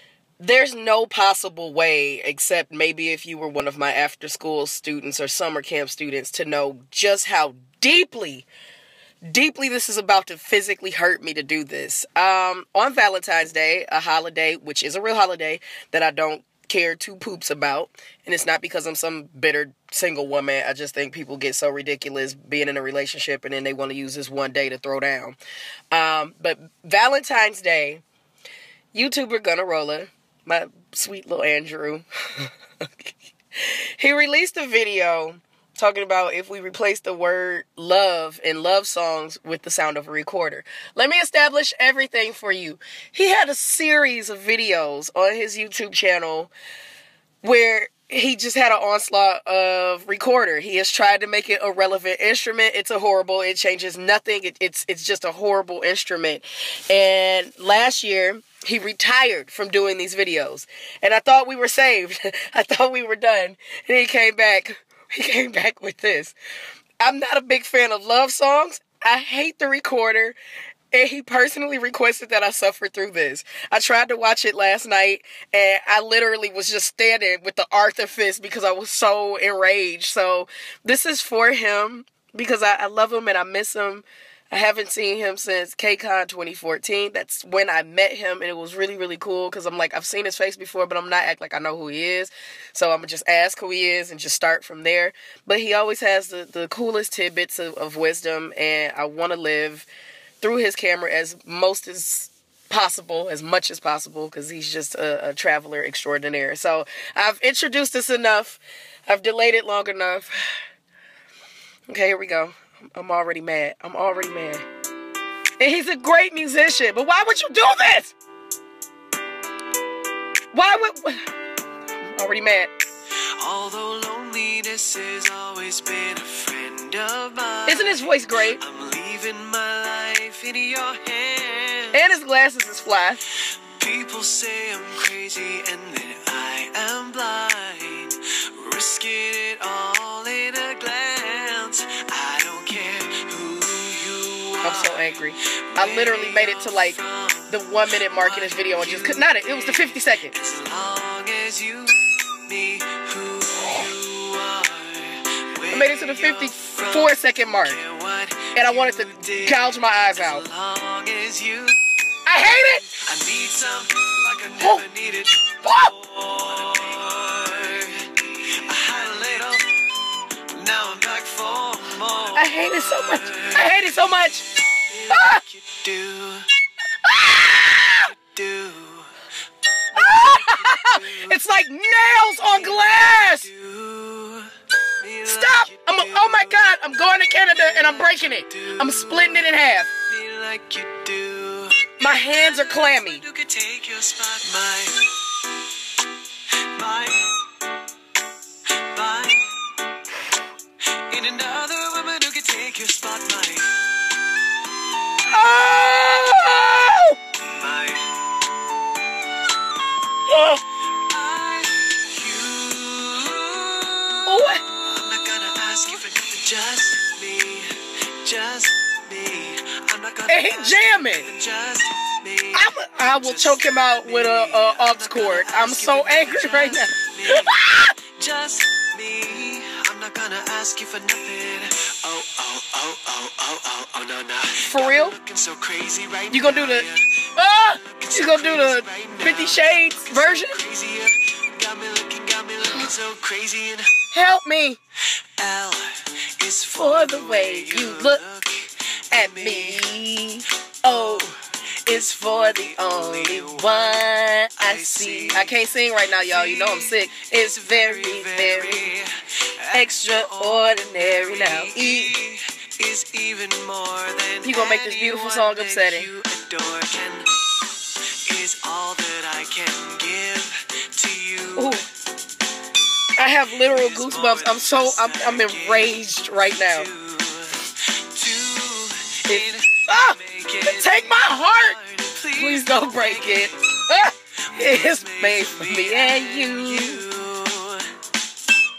There's no possible way, except maybe if you were one of my after school students or summer camp students, to know just how deeply, deeply this is about to physically hurt me to do this. Um, on Valentine's Day, a holiday, which is a real holiday that I don't care two poops about. And it's not because I'm some bitter single woman. I just think people get so ridiculous being in a relationship and then they want to use this one day to throw down. Um, but Valentine's Day, YouTuber Gunnarolla, my sweet little Andrew, he released a video talking about if we replace the word love in love songs with the sound of a recorder. Let me establish everything for you. He had a series of videos on his YouTube channel where he just had an onslaught of recorder. He has tried to make it a relevant instrument. It's a horrible. It changes nothing. It, it's it's just a horrible instrument. And last year he retired from doing these videos, and I thought we were saved. I thought we were done, and he came back he came back with this. I'm not a big fan of love songs. I hate the recorder. And he personally requested that I suffer through this. I tried to watch it last night and I literally was just standing with the Arthur fist because I was so enraged. So this is for him because I, I love him and I miss him. I haven't seen him since KCON 2014. That's when I met him, and it was really, really cool because I'm like, I've seen his face before, but I'm not act like I know who he is. So I'm gonna just ask who he is and just start from there. But he always has the, the coolest tidbits of, of wisdom, and I want to live through his camera as most as possible, as much as possible, because he's just a, a traveler extraordinaire. So I've introduced this enough. I've delayed it long enough. Okay, here we go. I'm already mad. I'm already mad. And he's a great musician, but why would you do this? Why would. I'm already mad. Although loneliness has always been a friend of mine. Isn't his voice great? I'm leaving my And his glasses is fly. People say I'm crazy and that I am blind. Risking it all in a glance. I don't care who you are. I'm so angry. I literally made it to like the one minute mark in this video and just could not it. It was the 50 second. As long as you me who you are. I made it to the 54 second mark. And I wanted to gouge my eyes out. As long as you I hate it! I need some like I Oh. never needed Oh! before. I had a little, now I'm back for more. I hate it so much. I hate it so much. Ah! Do, do, It's like nails on glass. Stop! Like you I'm a, do, oh my god! I'm going to Canada and I'm breaking it. I'm splitting it in half. Me like you do. My hands are clammy. You could ask you jamming. for nothing, just me. I'm, I will choke him out with a, a aux cord. I'm so angry right now. Just me. I'm not gonna ask you for nothing. Oh, oh, oh, oh, oh, oh, oh, no, no. For real? So crazy right You gonna do the ah? You gonna do the Fifty Shades version? Crazy, yeah. Got me looking, got me looking so crazy. And Help me L is for the way you look at me. O is for the only one I see. I can't sing right now, y'all. You know I'm sick. It's very, very extraordinary now. E. is even more than You gonna make this beautiful song upsetting. you adore is all that I can give to you. Ooh. I have literal goosebumps. I'm so I'm I'm enraged right now. It- ah! heart. Please don't break it. it's made for me and you.